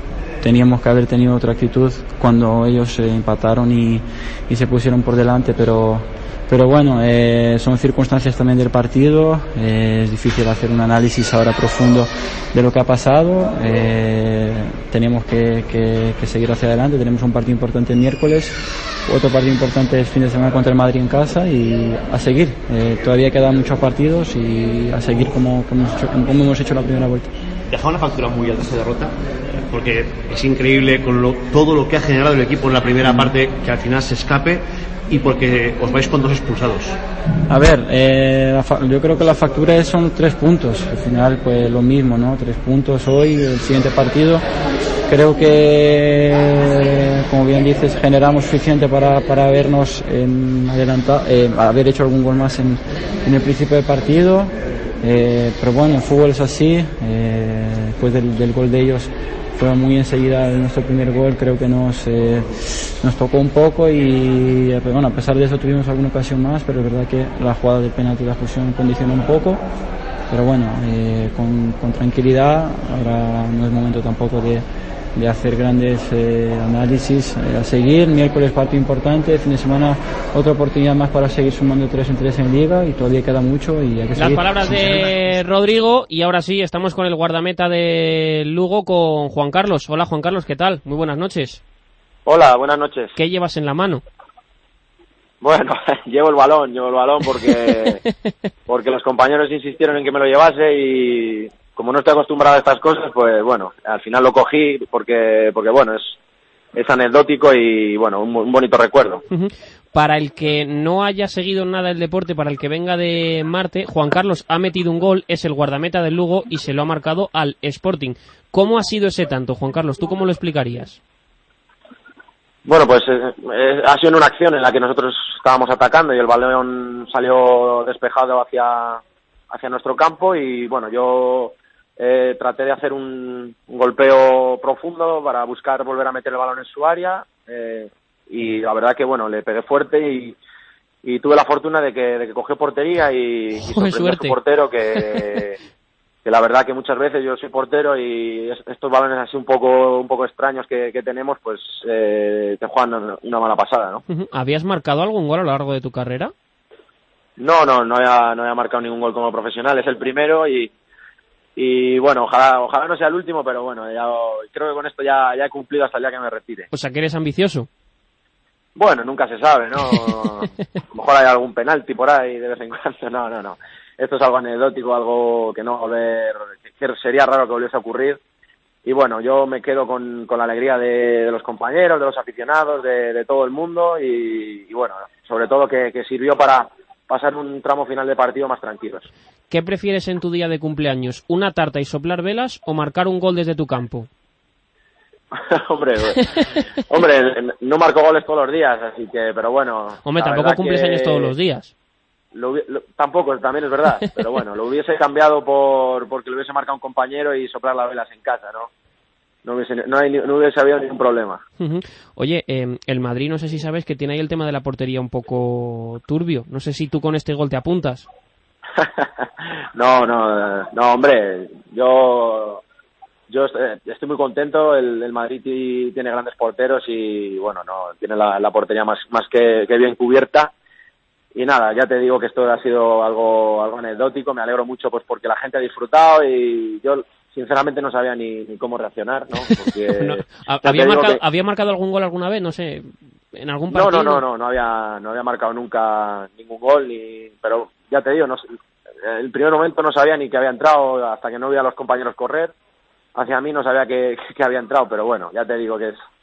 teníamos que haber tenido otra actitud cuando ellos eh, empataron y, y se pusieron por delante, pero pero bueno, eh, son circunstancias también del partido, eh, es difícil hacer un análisis ahora profundo de lo que ha pasado, eh, tenemos que, que, seguir hacia adelante, tenemos un partido importante el miércoles, otro partido importante el fin de semana contra el Madrid en casa y a seguir, eh, todavía quedan muchos partidos y a seguir como, como, como hemos hecho la primera vuelta. Deja una factura muy alta esa derrota, porque es increíble con lo, todo lo que ha generado el equipo en la primera parte que al final se escape y porque os vais con dos expulsados. A ver, eh, yo creo que la factura son tres puntos. Al final, pues lo mismo, ¿no? Tres puntos hoy, el siguiente partido. Creo que, como bien dices, generamos suficiente para, para habernos en adelantado, eh, haber hecho algún gol más en, en el principio del partido. Eh, pero bueno, el fútbol es así. Eh, después del, del gol de ellos fue muy enseguida nuestro primer gol, creo que nos, eh, nos tocó un poco y bueno, a pesar de eso tuvimos alguna ocasión más, pero es verdad que la jugada del penalti y la fusión condicionó un poco. Pero bueno, eh, con, con, tranquilidad, ahora no es momento tampoco de, de hacer grandes eh, análisis eh, a seguir. Miércoles partido importante, fin de semana otra oportunidad más para seguir sumando tres en tres en liga y todavía queda mucho y hay que Las seguir. palabras de Rodrigo y ahora sí, estamos con el guardameta de Lugo con Juan Carlos. Hola Juan Carlos, ¿qué tal? Muy buenas noches. Hola, buenas noches. ¿Qué llevas en la mano? Bueno, llevo el balón, llevo el balón porque porque los compañeros insistieron en que me lo llevase y como no estoy acostumbrado a estas cosas, pues bueno, al final lo cogí porque porque bueno, es es anecdótico y bueno, un, un bonito recuerdo. Uh -huh. Para el que no haya seguido nada el deporte, para el que venga de Marte, Juan Carlos ha metido un gol, es el guardameta del Lugo y se lo ha marcado al Sporting. ¿Cómo ha sido ese tanto, Juan Carlos? ¿Tú cómo lo explicarías? Bueno, pues eh, eh, ha sido una acción en la que nosotros estábamos atacando y el balón salió despejado hacia, hacia nuestro campo y bueno, yo eh, traté de hacer un, un, golpeo profundo para buscar volver a meter el balón en su área eh, y la verdad que bueno, le pegué fuerte y, y tuve la fortuna de que, de que cogió portería y, y sorprendió a su portero que, que la verdad que muchas veces yo soy portero y estos balones así un poco un poco extraños que, que tenemos pues eh, te juegan una mala pasada ¿no? Uh -huh. ¿habías marcado algún gol a lo largo de tu carrera? no no no había, no había marcado ningún gol como profesional es el primero y y bueno ojalá ojalá no sea el último pero bueno ya creo que con esto ya ya he cumplido hasta el día que me retire o sea que eres ambicioso bueno nunca se sabe no a lo mejor hay algún penalti por ahí de vez en cuando no no no esto es algo anecdótico, algo que no volver, que sería raro que volviese a ocurrir. Y bueno, yo me quedo con, con la alegría de, de, los compañeros, de los aficionados, de, de todo el mundo y, y, bueno, sobre todo que, que sirvió para pasar un tramo final de partido más tranquilos. ¿Qué prefieres en tu día de cumpleaños? ¿Una tarta y soplar velas o marcar un gol desde tu campo? hombre, hombre, no marco goles todos los días, así que, pero bueno. Hombre, tampoco cumples que... años todos los días. Lo, lo, tampoco, también es verdad, pero bueno, lo hubiese cambiado por porque lo hubiese marcado un compañero y soplar las velas en casa, ¿no? No hubiese, no, hay, no hubiese habido ningún problema. Uh -huh. Oye, eh, el Madrid, no sé si sabes que tiene ahí el tema de la portería un poco turbio. No sé si tú con este gol te apuntas. no, no, no, hombre, yo yo estoy muy contento. El, el, Madrid tiene grandes porteros y bueno, no tiene la, la portería más más que, que bien cubierta y nada, ya te digo que esto ha sido algo, algo anecdótico, me alegro mucho pues porque la gente ha disfrutado y yo sinceramente no sabía ni, ni cómo reaccionar, ¿no? Porque no, ¿había, marcado, que... ¿Había marcado algún gol alguna vez? No sé, en algún partido. No, no, no, no, no había, no había marcado nunca ningún gol, ni, pero ya te digo, no, el primer momento no sabía ni que había entrado hasta que no vi a los compañeros correr. Hacia mí no sabía que, que había entrado, pero bueno, ya te digo que es,